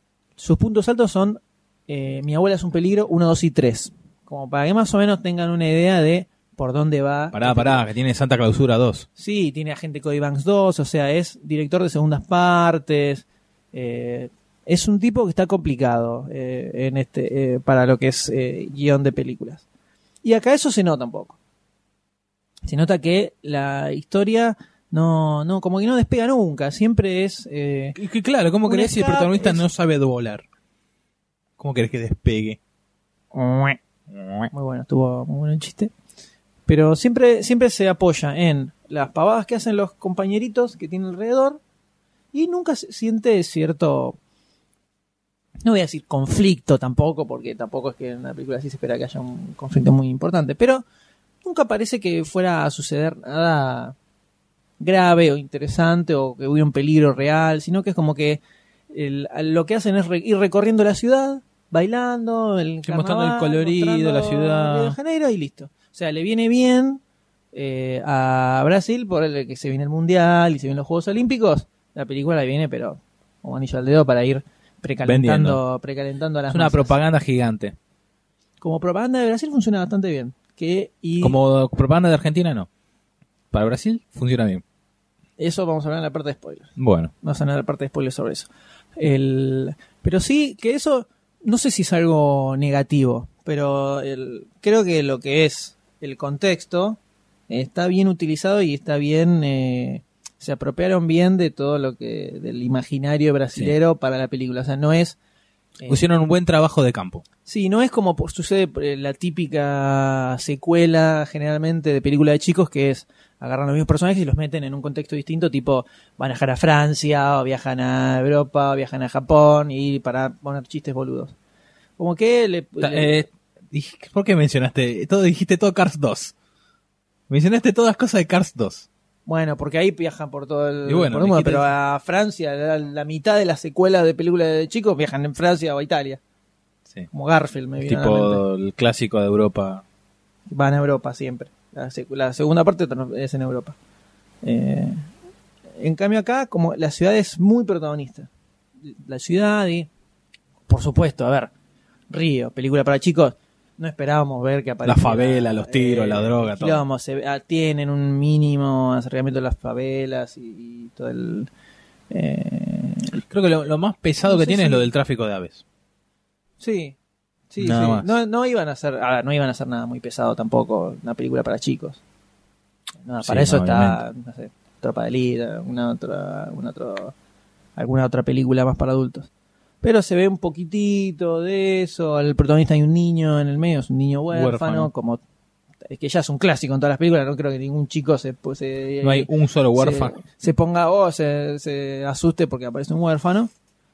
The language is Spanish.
sus puntos altos son eh, Mi abuela es un peligro 1, 2 y 3. Como para que más o menos tengan una idea de por dónde va Pará, pará, que tiene Santa Clausura 2. Sí, tiene agente Cody Banks 2, o sea, es director de segundas partes. eh, es un tipo que está complicado eh, en este, eh, para lo que es eh, guión de películas. Y acá eso se nota un poco. Se nota que la historia no, no, como que no despega nunca. Siempre es. eh, Y que claro, ¿cómo Un querés si el escape protagonista es- no sabe volar? ¿Cómo querés que despegue? muy bueno, estuvo muy bueno el chiste. Pero siempre, siempre se apoya en las pavadas que hacen los compañeritos que tiene alrededor y nunca se siente cierto, no voy a decir conflicto tampoco, porque tampoco es que en una película así se espera que haya un conflicto muy importante, pero nunca parece que fuera a suceder nada grave o interesante o que hubiera un peligro real, sino que es como que el- lo que hacen es re- ir recorriendo la ciudad, bailando, el Sí, mostrando el carnaval, colorido, mostrando la ciudad. Río de Janeiro y listo. O sea, le viene bien eh, a Brasil por el que se viene el Mundial y se vienen los Juegos Olímpicos. La película le viene, pero como anillo al dedo para ir precalentando, Vendiendo. precalentando a las Es una masas. propaganda gigante. Como propaganda de Brasil funciona bastante bien. Que, y Como propaganda de Argentina, no. Para Brasil funciona bien. eso vamos a hablar en la parte de spoilers. Bueno, Vamos a hablar en la parte de spoilers sobre eso. El, pero sí, que eso no sé si es algo negativo, pero el- creo que lo que es el contexto está bien utilizado y está bien. eh, se apropiaron bien de todo lo que. del imaginario brasilero para la película. O sea, no es. eh, hicieron un buen trabajo de campo. Sí, no es como po- sucede eh, la típica secuela generalmente de película de chicos que es agarran los mismos personajes y los meten en un contexto distinto, tipo van a viajar a Francia, o viajan a Europa, o viajan a Japón y para poner chistes boludos. Como que le, Ta- le- eh, dij- ¿Por qué mencionaste? Todo, dijiste todo Cars 2. Mencionaste todas las cosas de Cars 2. Bueno, porque ahí viajan por todo el Y bueno, por el mundo, le quitan- pero a Francia, la, la mitad de las secuelas de películas de chicos viajan en Francia o a Italia. Sí. Como Garfield, me viene a la mente. Tipo el clásico de Europa. Van a Europa siempre. La, sec- la segunda parte tra- es en Europa. Eh, en cambio acá, como la ciudad es muy protagonista. La ciudad y, por supuesto, a ver, Río, película para chicos. No esperábamos ver que La aparezca eh, favela, los tiros, la droga, todo. quilombo, se ve- ah, tienen un mínimo acercamiento de las favelas y, y todo el... eh, Creo que lo, lo más pesado No que sé tiene si- es lo del tráfico de aves. sí, sí, Nada sí. más. No, no iban a hacer, a ver, no iban a hacer nada muy pesado tampoco, una película para chicos. Nada, Sí, para eso no, está, no sé, Tropa de Elite, alguna otra, alguna otra, alguna otra película más para adultos. Pero se ve un poquitito de eso. El protagonista hay un niño en el medio, es un niño huérfano, Huérfano. como es que ya es un clásico en todas las películas. No creo que ningún chico se, pues, se- No hay un solo huérfano. se, se ponga o se, se asuste porque aparece un huérfano.